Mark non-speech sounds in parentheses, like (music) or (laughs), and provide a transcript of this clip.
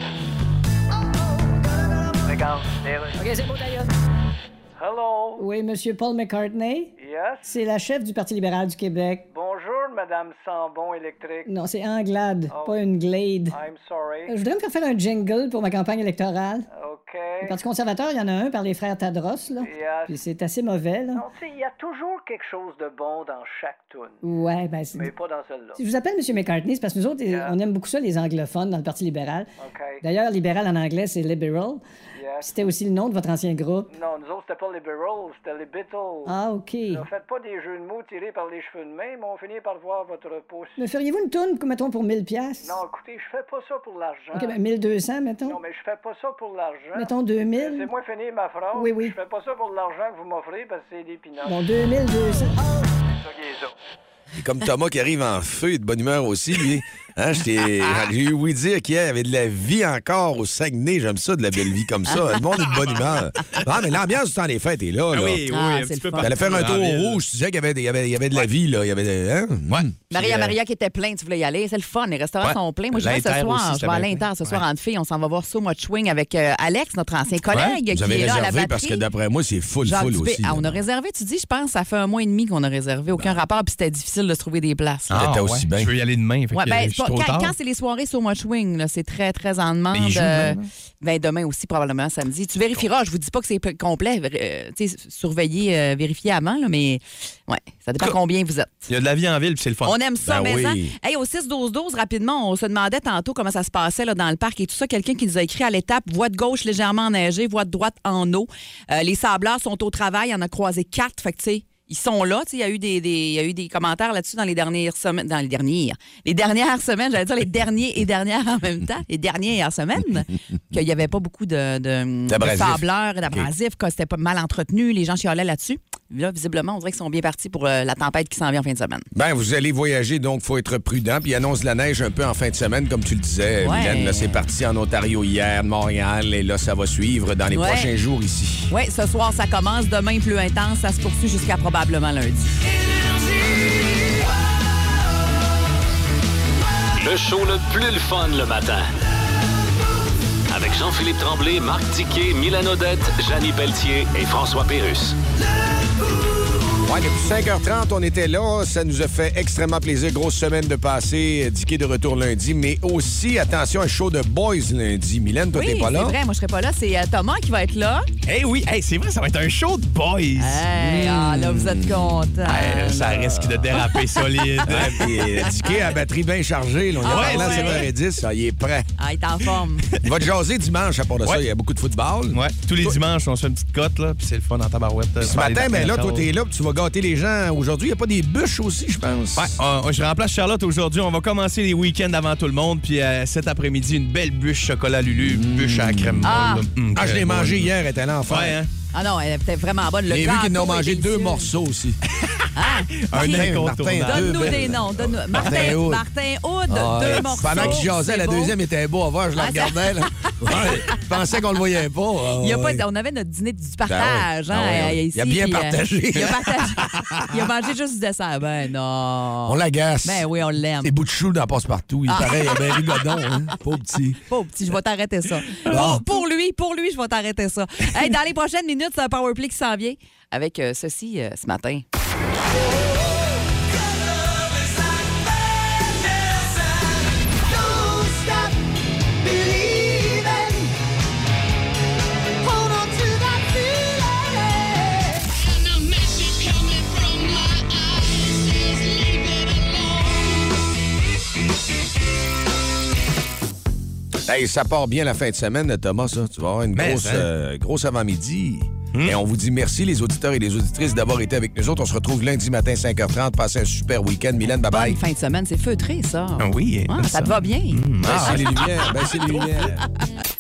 Hello. Oui, Monsieur Paul McCartney. Yes. C'est la chef du Parti libéral du Québec. Bonjour, Madame Sambon électrique. Non, c'est Anglade, pas une Glade. Oh, I'm sorry. Euh, Je voudrais me faire faire un jingle pour ma campagne électorale. OK. Le Parti conservateur, il y en a un par les frères Tadros, là. Yes. Puis c'est assez mauvais, là. Non, tu sais, il y a toujours quelque chose de bon dans chaque tune. Ouais, ben c'est- Mais pas dans celle-là. Si je vous appelle M. McCartney, c'est parce que nous autres, on aime beaucoup ça, les anglophones, dans le Parti libéral. OK. D'ailleurs, libéral en anglais, c'est liberal. Yes. C'était aussi le nom de votre ancien groupe. Non, nous autres, c'était pas les Beatles, c'était les Beatles. Ah, OK. Ne faites pas des jeux de mots tirés par les cheveux de main, mais on finit par voir votre pouce. Me feriez-vous une toune, mettons, pour 1000 pièces Non, écoutez, je fais pas ça pour l'argent. OK, ben 1200, mettons. Non, mais je fais pas ça pour l'argent. Mettons 2000. C'est moi finir ma phrase. Oui, oui. Je fais pas ça pour l'argent que vous m'offrez parce que c'est des pinottes. Bon, 2200. C'est ça qui est ça. Et comme Thomas qui arrive en feu et de bonne humeur aussi, lui. Hein, je (laughs) t'ai- J'ai eu oui dire qu'il y avait de la vie encore au Saguenay. J'aime ça, de la belle vie comme ça. Le monde est de bonne humeur. Ah, mais l'ambiance du temps des fêtes est là. Ah là. oui, oui, Ah, un c'est petit le peu fun. partout T'allais faire un dans tour la ville. au rouge. Tu disais qu'il y avait, des- il y avait- il y avait de la vie. Là. Il y avait des- hein? Maria Puis, euh, Maria qui était plein, tu voulais y aller. C'est le fun. Les restaurants Ouais. sont pleins. Moi, je vais ce L'Inter soir. aussi, je vais à c'était bien l'Inter ce soir entre filles. On s'en va voir So Much Wing avec euh, Alex, notre ancien ouais, collègue vous qui avez est là à la réservé batterie. parce que d'après moi, c'est full, Jacques full Dubé. aussi. Ah. Ah, on a réservé, tu dis, je pense, ça fait un mois et demi qu'on a réservé. Aucun rapport, puis c'était difficile de se trouver des places. là. Ah, T'étais aussi bien. Je veux y aller demain. Ouais, ben, c'est pas- quand quand c'est les soirées So Much Wing, là, c'est très, très en demande. Mais ils jouent Euh, demain, ben, demain aussi, probablement, samedi. Tu vérifieras. Je vous dis pas que c'est p- complet. euh, tu sais, surveiller, euh, vérifier avant, là, mais ouais, ça dépend combien vous êtes. Il y a de la vie en ville, puis c'est le fun. On aime Ben ça, mais ça. hein. Hey, au 6-12-12, rapidement, on se demandait tantôt comment ça se passait là, dans le parc et tout ça. Quelqu'un qui nous a écrit à l'étape voie de gauche légèrement enneigée, voie de droite en eau. Euh, les sableurs sont au travail, on a croisé quatre. Fait que, tu sais, ils sont là. Tu sais, Il y, a eu des, des- il y a eu des commentaires là-dessus dans les dernières semaines. Dans les dernières. Les dernières semaines, j'allais dire les derniers et dernières en même temps. Les dernières semaines. qu'il n'y avait pas beaucoup de, de, de D'abrasifs. sableurs, d'abrasifs, que c'était pas mal entretenu. Les gens chialaient là-dessus. Là, visiblement, on dirait qu'ils sont bien partis pour euh, la tempête qui s'en vient en fin de semaine. Ben, vous allez voyager, donc faut être prudent. Puis il annonce la neige un peu en fin de semaine, comme tu le disais, Ouais. Mylène. Là, c'est parti en Ontario hier, Montréal, et là, ça va suivre dans les Ouais. prochains jours ici. Oui, ce soir, ça commence. Demain, plus intense. Ça se poursuit jusqu'à probablement lundi. Le show le plus le fun le matin. Avec Jean-Philippe Tremblay, Marc Tiquet, Milan Odette, Janine Pelletier et François Pérus. Ouais, depuis 5h30, on était là. Ça nous a fait extrêmement plaisir. Grosse semaine de passé. Dicky de retour lundi. Mais aussi, attention, un show de boys lundi. Mylène, toi, oui, t'es pas là. c'est vrai. Moi, je serai pas là. C'est euh, Thomas qui va être là. Eh oui, hey, c'est vrai, ça va être un show de boys. Hey, ah, là, vous Hmm. êtes contents. Ah, Eh, ça risque de déraper solide. Euh, Tiquet à batterie bien chargée. là, on y a Ouais, parlé c'est à 7h10. Ah, il est prêt. Ah, il est en forme. (laughs) Il va te jaser dimanche à part de ça. Ouais. Il y a beaucoup de football. Ouais, tous les dimanches, on se fait une petite cote, là, puis c'est le fun en tabarouette. euh, Puis Ce matin, ben là, toi, t'es là, puis tu vas gâter les gens. Aujourd'hui, il n'y a pas des bûches aussi, je pense. Ouais, on- on- Ah, je remplace Charlotte aujourd'hui. On va commencer les week-ends avant tout le monde. Puis euh, cet après-midi, une belle bûche chocolat Lulu, bûche à la crème Ah. molle, là. Mm, Ah, je l'ai crème mangé molle. hier, elle était là en Ouais, hein? Ah non, elle était vraiment bonne. Le J'ai vu qu'ils en ont gâteau est mangé deux délicieux. Hein? morceaux (laughs) aussi. Un incontournable. Martin, deux Donne-nous belles. des noms. Donne-nous... Martin, Martin Hood. Martin Hood, Ah, deux ouais. morceaux. Pendant qu'il jasait, c'est la beau. deuxième était beau à voir, je la Ah, ça- regardais. (laughs) là. Ouais, Je pensais qu'on le voyait pas. Ah, Il y a ouais. pas, on avait notre dîner du Ben partage. oui. hein, Ah oui, oui. ici, Il a bien puis, euh, partagé. il (laughs) a partagé. Il a mangé juste du dessert. Ben non. On l'agace. Ben oui, on l'aime. Les bouts de chou, il en passe partout. Il Ah. paraît, il (laughs) est bien rigodon. Hein? Pauvre petit. Pauvre petit, je vais t'arrêter (laughs) ça. Bon. Pour, pour lui, pour lui, je vais t'arrêter (laughs) ça. Hey, dans les prochaines minutes, c'est un power play qui s'en vient avec euh, ceci euh, ce matin. Hey, ça part bien la fin de semaine, Thomas. ça. Tu vas avoir une Mais, grosse, hein. Hmm? euh, grosse avant-midi. Et on vous dit merci, les auditeurs et les auditrices, d'avoir été avec nous autres. On se retrouve lundi matin, 5h30. Passez un super week-end. Mylène, bye-bye. Bonne fin de semaine, c'est feutré ça. oui. Ah, ça te va bien. Baissez Ah. les lumières, baissez les lumières.